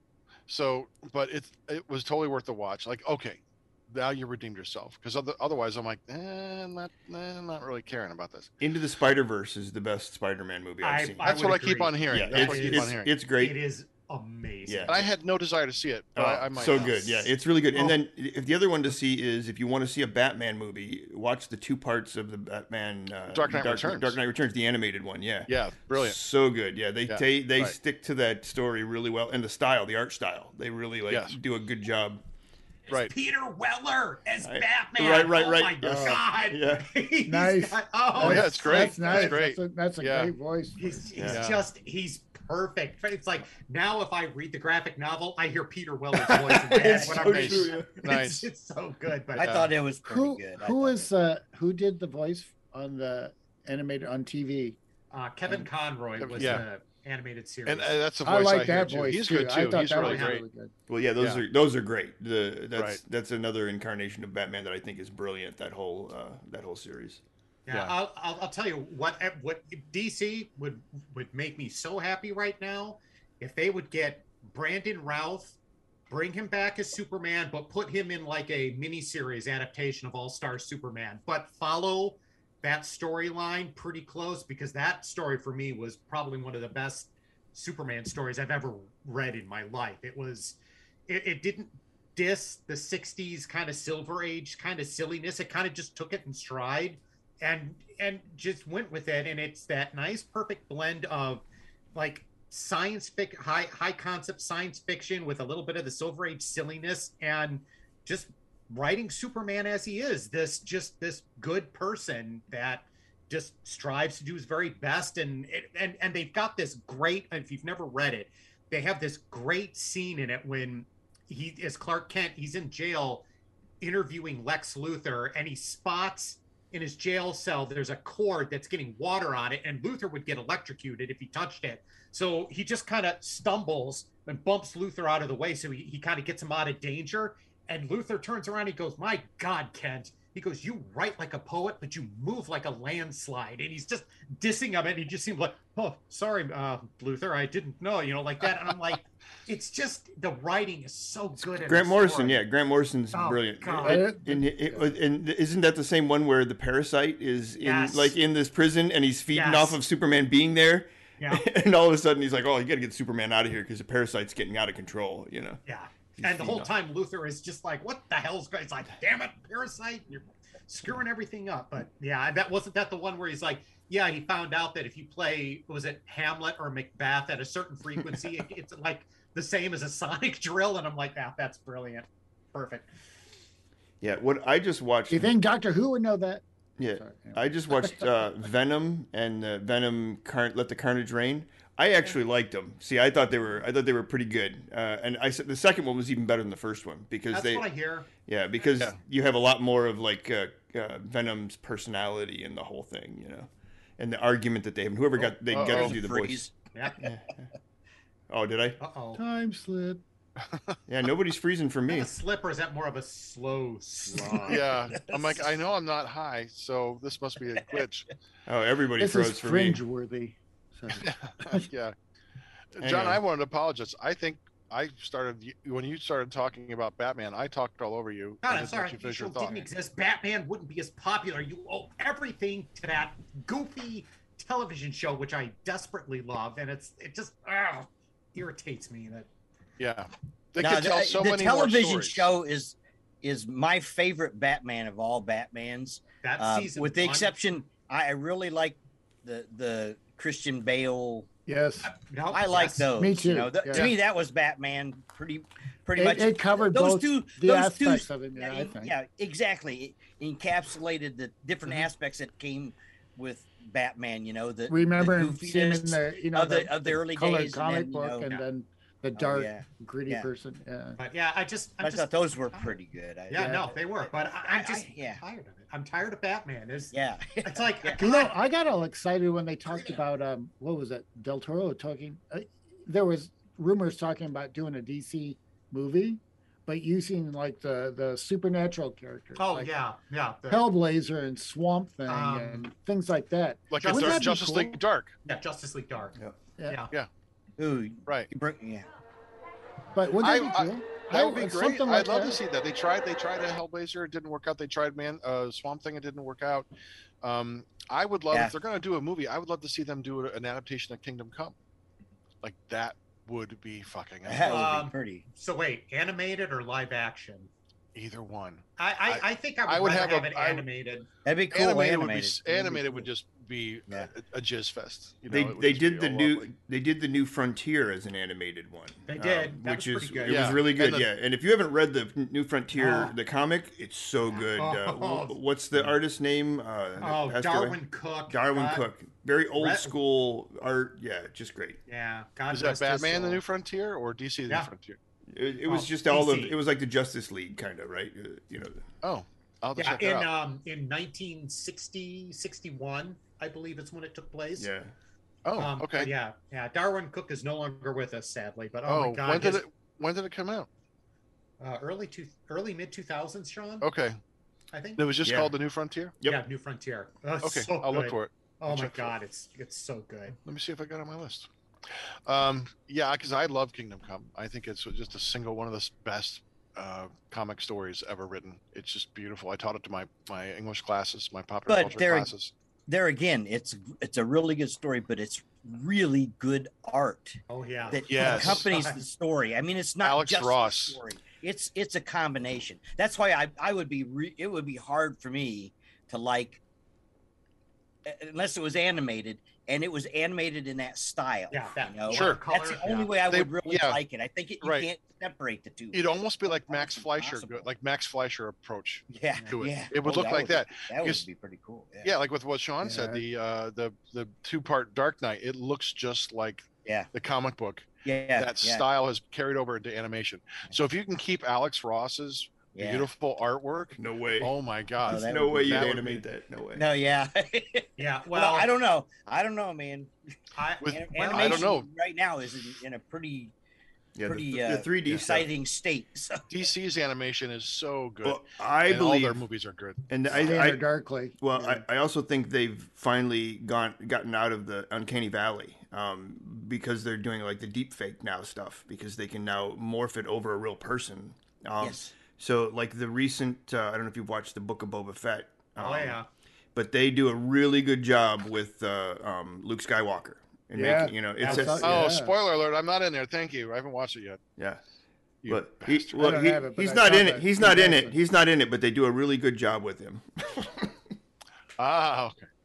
So, but it it was totally worth the watch. Like, okay, now you redeemed yourself because other, otherwise, I'm like, eh, I'm not, eh, I'm not really caring about this. Into the Spider Verse is the best Spider Man movie I've I- seen. I That's what would I keep agree. on hearing. yeah, That's it's, what I keep on it's, hearing. it's great. it is amazing. Yeah. and I had no desire to see it, but Oh, I, I might. so now. good. Yeah, it's really good. Oh. And then if the other one to see is if you want to see a Batman movie, watch the two parts of the Batman uh, Dark Knight Returns. Dark Knight Returns, the animated one. Yeah. Yeah, brilliant. So good. Yeah, they Yeah, they, they right. stick to that story really well and the style, the art style. They really like Yes. do a good job. Right. Peter Weller as Right. Batman. Right, right, oh right. My Uh, God. yeah. He's Nice. got- oh, yeah, That's- it's great. That's It's nice. great. That's a, that's a Yeah. great voice. for he's, he's Yeah. just he's perfect. It's like now if I read the graphic novel, I hear Peter Weller's voice. in my head It's when so I'm reading true, it. yeah. It's- Nice. It's, so good. But I thought it was pretty who good. I who thought is it- uh who did the voice on the animated on TV? uh, Kevin Conroy was Yeah. the animated series. And uh, that's the voice I I, like hear, that too. voice He's too. good I too. thought He's that really was great. really good. Well, yeah, those Yeah. are those are great. The that's Right. that's another incarnation of Batman that I think is brilliant. That whole uh, that whole series. Yeah, Yeah. I'll, I'll, I'll tell you what eh, what DC would would make me so happy right now if they would get Brandon Routh, bring him back as Superman, but put him in like a miniseries adaptation of All Star Superman, but follow that storyline pretty close because that story for me was probably one of the best Superman stories I've ever read in my life. It was, it, it didn't diss the 60s kind of silver age kind of silliness it kind of just took it in stride and and just went with it and it's that nice perfect blend of like science fic high high concept science fiction with a little bit of the silver age silliness and just writing superman as he is this just this good person that just strives to do his very best and it- and and they've got this great if you've never read it they have this great scene in it when he is Clark Kent he's in jail interviewing Lex Luthor and he spots in his jail cell there's a cord that's getting water on it and Luthor would get electrocuted if he touched it so he just kind of stumbles and bumps Luthor out of the way so he, he kind of gets him out of danger and Luther turns around. He goes, "My God, Kent." He goes, "You write like a poet, but you move like a landslide." And he's just dissing him, and he just seems like, "Oh, sorry, uh, Luther, I didn't know," you know, like that. And I'm like, "It's just the writing is so good." in Grant this Morrison, story. yeah, Grant Morrison's Oh, brilliant. God. And, and, and isn't that the same one where the parasite is in Yes. like in this prison and he's feeding Yes. off of Superman being there, yeah, and all of a sudden he's like, "Oh, you got to get Superman out of here because the parasite's getting out of control," you know. yeah. He's And the feeding whole off- time, Luther is just like, "What the hell's going?" It's like, "Damn it, parasite! You're screwing everything up." But yeah, that wasn't that the one where he's like, "Yeah, he found out that if you play was it Hamlet or Macbeth at a certain frequency, it, it's like the same as a sonic drill." And I'm like, "Ah, that's brilliant, perfect." Yeah, what I just watched. Do you think Doctor Who would know that? Yeah, Sorry, anyway. I just watched uh, Venom and uh, Venom Car- Let the Carnage Reign. I actually liked them. See, I thought they were I thought they were pretty good. Uh, and I said the second one was even better than the first one because That's they what I hear. yeah because Yeah. you have a lot more of like uh, uh, Venom's personality in the whole thing, you know, and the argument that they have. Whoever got they got uh-oh. to do the oh, Freeze. voice. Yeah. Oh, did I? Uh oh. Time slip. Yeah, nobody's freezing for me. A slip or is that more of a slow slide? Yeah, I'm like, I know I'm not high, so this must be a glitch. Oh, everybody This froze is for me. fringe worthy. yeah, Anyway. John, I wanted to apologize. I think I started when you started talking about Batman. I talked all over you. God, I I'm didn't let sorry. you If finish this your show thought. didn't exist, Batman wouldn't be as popular. You owe everything to that goofy television show, which I desperately love, and it's it just ah, irritates me that Yeah, they No, could tell the, uh, so the many television more stories. show is is my favorite Batman of all Batmans. that Uh, season, with the one- exception, I, I really like the the Christian Bale. Yes. No, I like Uh, yes. those. Me You too, know, th- To yeah. me, that was Batman. Pretty pretty It, much. it covered those both two. the those two. aspects of it. Yeah, I think. yeah, exactly. It encapsulated the different Mm-hmm. aspects that came with Batman. You know, the Remember the seeing in goofiness the you know of the- of the early colored days and comic then, you book know, and yeah. then the Oh, dark yeah. gritty Yeah. person. Yeah. But yeah, I just, I I'm just thought those were pretty good. I, yeah, yeah. no, they were. But I, I'm just I- yeah. tired of it. I'm tired of Batman. It's, yeah. it's like You know, I got all excited when they talked about um, what was it? Del Toro talking. Uh, there was rumors talking about doing a DC movie, but using like the the supernatural characters. oh like yeah, yeah. the- Hellblazer and Swamp Thing Um, and things like that. like Wouldn't a that dark be Justice cool? League Dark, yeah, Justice League Dark. Yeah. Yeah. yeah. Ooh, right? you bring, yeah. But wouldn't that I- be I- cool? That would be Yeah, great. something I'd like love that. to see that. They tried. They tried a Hellblazer. It didn't work out. They tried Man uh, Swamp Thing. It didn't work out. Um, I would love Yeah. if they're going to do a movie. I would love to see them do an adaptation of Kingdom Come. Like that would be fucking That awesome. would Um, be pretty. So wait, animated or live action? either one. I I, I think I would, I would rather have have, a- it I would- animated. That'd be cool. animated, Animated, would be s- That'd be animated cool. would just be Yeah. a, a jizz fest. You know, They, it would they just be did the all new lovely. they did the new frontier as an animated one. Um, They did. That which was is pretty good. it was Yeah. really good. And the- yeah, and if you haven't read the new frontier, Oh. the comic, it's so good. Uh, wh- Oh. what's the artist's name? Uh, that Oh, passed away? Darwin Cook. Darwin God- Cook. Very old Brett- school art. Yeah, just great. Yeah, God Is that rest his Batman the soul. New Frontier or DC the uh, Yeah. New Frontier? It, it was Oh, just all of DC. it was like the Justice League kind of right. Uh, you know. Oh, I'll have to Yeah, check it in out. um in 1960 61, I believe it's when it took place. Yeah. oh, Um, okay. Yeah, yeah. Darwin Cook is no longer with us, sadly. But oh, oh, my God, when did his- it? When did it come out? uh, early two early mid 2000s, Sean? Okay, I think. it was just Yeah. called the Oh, New Frontier. Yep. Yeah, New Frontier. Uh, Okay, so I'll look good. for it. Oh I'll my check for it. God, it's it's so good. Let me see if I got it on my list. Um, yeah, because I love Kingdom Come. I think it's just a single one of the s- best uh, comic stories ever written. It's just beautiful. I taught it to my my English classes, my popular But culture there- classes. There again, it's it's a really good story, but it's really good art Oh yeah. that Yes. accompanies the story. I mean, it's not Alex just the Ross. story. it's it's a combination. That's why I I would be re, it would be hard for me to like uh, unless it was animated and it was animated in that style. Yeah, that- you know? Sure. That's the Color, only yeah. way I They- would really yeah. like it. I think it, you Right. can't separate the two. It'd almost be like Max That's Fleischer, impossible. like Max Fleischer approach. yeah, do it. yeah. It would look like would- that. That would Because- be pretty cool. Yeah. Yeah, like with what Sean said, Yeah. the uh, the the two part Dark Knight. It looks just like Yeah. the comic book. yeah, yeah, that style has carried over into animation. So if you can keep Alex Ross's yeah. beautiful artwork, No way. oh my Oh, god, that no would way be- you'd that would animate that. No way. No, yeah. Yeah, well, well, I don't know. I don't know, man. I, with An- I don't animation know. right now is in, in a pretty yeah, pretty, the, uh, the 3D stuff. exciting state. So DC's animation is so good. Well, I and all their believe, movies are good. and I, Scanner I Darkly. Well, Yeah. I, I also think they've finally gone gotten out of the uncanny valley um, because they're doing like the deep fake now stuff because they can now morph it over a real person. Um, yes, So like the recent, uh, I don't know if you've watched the Book of Boba Fett. Um, oh yeah, But they do a really good job with uh, um, Luke Skywalker and Yeah. making you know it's I a, saw- Oh, Yeah. spoiler alert! I'm not in there. Thank you. I haven't watched it yet. yeah. You But he, bastard. well, don't he, have it, but he's I not saw in that. it. He's not in it. Exactly. He's not in it. But they do a really good job with him. ah, okay.